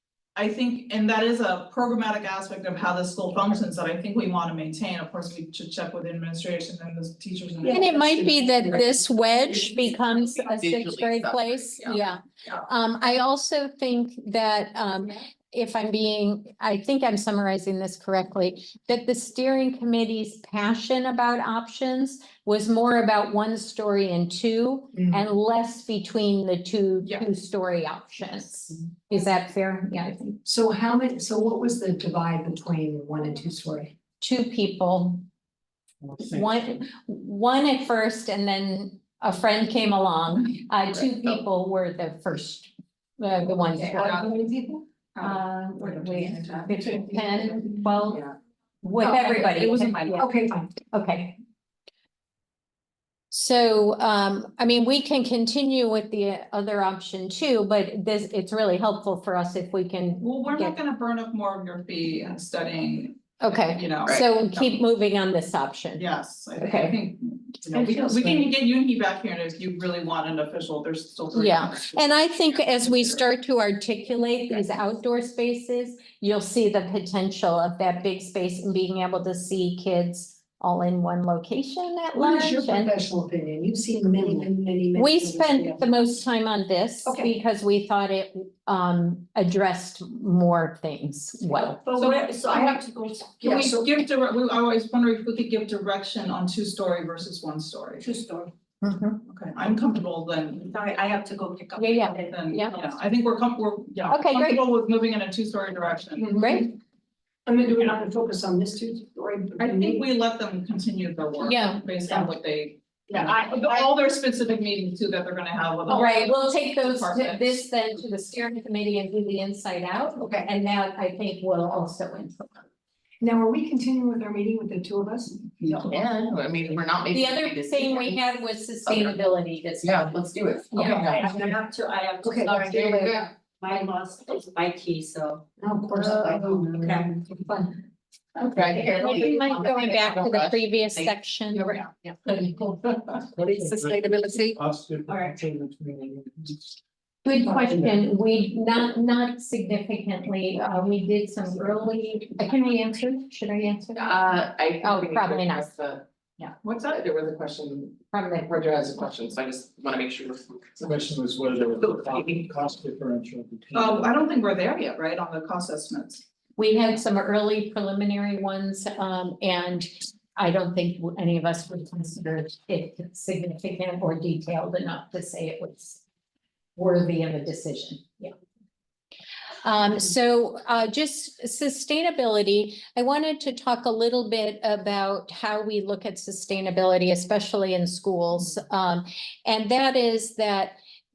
I think, and that is a programmatic aspect of how the school functions that I think we wanna maintain, of course, we should check with the administration and the teachers and. And it might be that this wedge becomes a sixth grade place, yeah. yeah. Yeah. Um, I also think that, um, if I'm being, I think I'm summarizing this correctly, that the steering committee's passion about options was more about one story and two, Mm. and less between the two, Yeah. two-story options. Mm-hmm. Is that fair? Yeah, I think So how many, so what was the divide between one and two story? two people, one, one at first and then a friend came along. Uh, two Right, so- people were the first, uh, the ones. Okay, who- How many people? Uh, wait, Fifteen. ten, twelve, Yeah. with Oh, okay, everybody. it was in Yeah. Okay, fine. Okay. So, um, I mean, we can continue with the other option too, but this, it's really helpful for us if we can, Well, we're Yeah. not gonna burn up more of your fee and studying, okay. you know, So keep moving on this option. yes, I think, I Okay. think. You know, we can, we can get you and he back here and if you really want an official, there's still. three Yeah. others. And I think as we start to articulate these outdoor spaces, you'll see the potential of that big space and being able to see kids all in one location at What lunch. is your and- professional opinion? You've seen many, many, many, many. We things, yeah. spent the most time on this Okay. because we thought it um addressed more things well. But So- where, so I have to go Can Yeah, we so- give direct, we, I always wonder if we could give direction on two story versus one story. to store. Mm-hmm. Okay, I'm comfortable then, Sorry, I have to go pick up. Yeah, yeah. Okay. then, Yeah. yeah, I think we're com- we're, yeah, Okay, great. comfortable with moving in a two story direction. Right? I mean, do we not focus on this two story? I think we let them continue their work. Yeah. Based on what they, Yeah, I, all their specific meetings too that they're gonna have with. all- All right, we'll take those, Perfect. this then to the steering committee and do the inside out. Okay. And that I think will also influence. now are we continuing with our meeting with the two of us? Yeah, I mean, we're not making. The other thing we had was sustainability this. Yeah, let's do it. Yeah. I have to, I have to. Okay, sorry, see you later. My loss is my key, so. No, of course. I don't. Fun. Okay. Maybe mind going back to the previous Thank- section. You're right. Yeah. All right. Good question. We, not, not significantly, uh, we did some early, uh, can we answer? Should I answer? Uh, I. Oh, probably not. The- What's that? There was a question, From the Roger has a question, so I just wanna make sure. The question was whether there was a co- cost differential between. Um, Oh, I don't think we're there yet, right, on the cost estimates? We had some early preliminary ones, um, and I don't think any of us would consider it significant or detailed enough to say it was worthy of a decision, yeah. Um, so, uh, just sustainability, I wanted to talk a little bit about how we look at sustainability, especially in schools. Um, and that is that